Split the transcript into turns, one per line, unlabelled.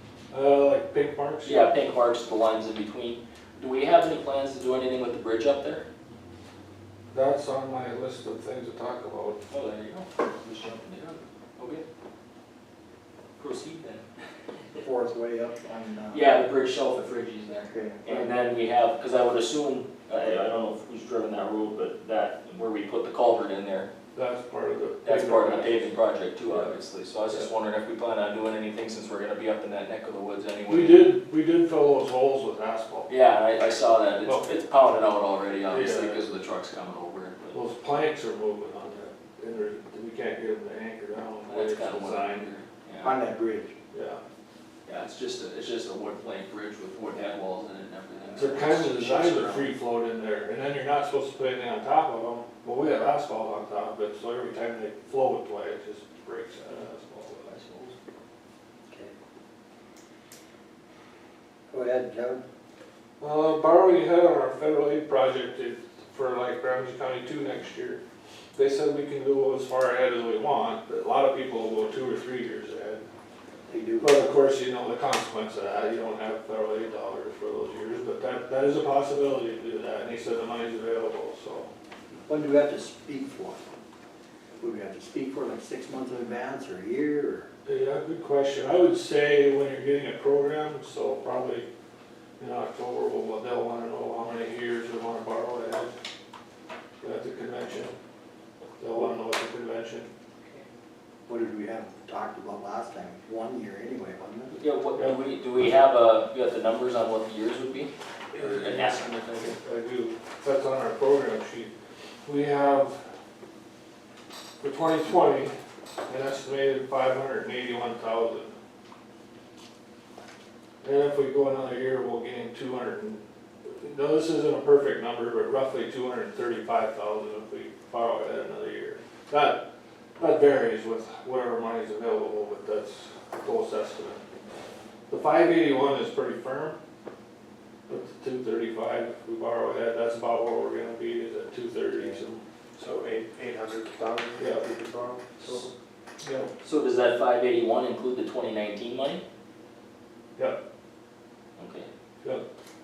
Uh, like pink marks?
Yeah, pink marks, the lines in between. Do we have any plans to do anything with the bridge up there?
That's on my list of things to talk about.
Oh, there you go. Just jumping the gun. Okay. Proceed then.
Before it's way up on, uh.
Yeah, the bridge shelf at Fridgie's there.
Okay.
And then we have, because I would assume, I, I don't know who's driven that road, but that, where we put the culvert in there,
That's part of the.
that's part of the paving project too, obviously. So I was just wondering if we plan on doing anything since we're gonna be up in that neck of the woods anyway.
We did, we did fill those holes with asphalt.
Yeah, I, I saw that. It's,
Well-
it's pounded out already, obviously,
Yeah.
because of the trucks coming over. but
Those planks are moving on that, and they're, we can't get them to anchor down. the way
That's
it's
kind of what I'm
designed.
Yeah,
On that bridge.
Yeah,
Yeah, it's just a, it's just a wood plank bridge with wood head walls in it and everything.
they're kind of
It's
designed to
around.
free float in there, and then you're not supposed to put anything on top of them, but we have asphalt on top of it, so every time they flow it away, it just breaks that asphalt, I suppose.
Okay. Go ahead, Kevin.
Uh, borrowing ahead on our federal aid project if- for like Ramsey County two next year. They said we can go as far ahead as we want, but a lot of people will go two or three years ahead.
They do.
But of course, you know, the consequence of that, you don't have federal aid dollars for those years, but that, that is a possibility to do that, and he said the money's available, so.
When do we have to speak for? Would we have to speak for like six months in advance or a year
Yeah, good question. I would say when you're getting a program, so probably in October, we'll, they'll wanna know how many years they wanna borrow it at, at the convention. They'll wanna know at the convention.
or? What did we have talked about last time? One year anyway, wasn't it?
Yeah, what, do we, do we have a, you got the numbers on what the years would be? Or an
Uh,
estimate, I guess?
I do, that's on our program sheet. We have, for twenty twenty, an estimated five hundred and eighty-one thousand. And if we go another year, we'll gain two hundred and, no, this isn't a perfect number, but roughly two hundred and thirty-five thousand if we borrow it another year. That, that varies with whatever money's available, but that's a close estimate. The five eighty-one is pretty firm. But the two thirty-five, if we borrow that, that's about where we're gonna be, is at two thirty, so.
So eight, eight hundred thousand?
Yeah.
We could borrow, so.
Yeah.
So does that five eighty-one include the twenty nineteen money?
Yep.
Okay,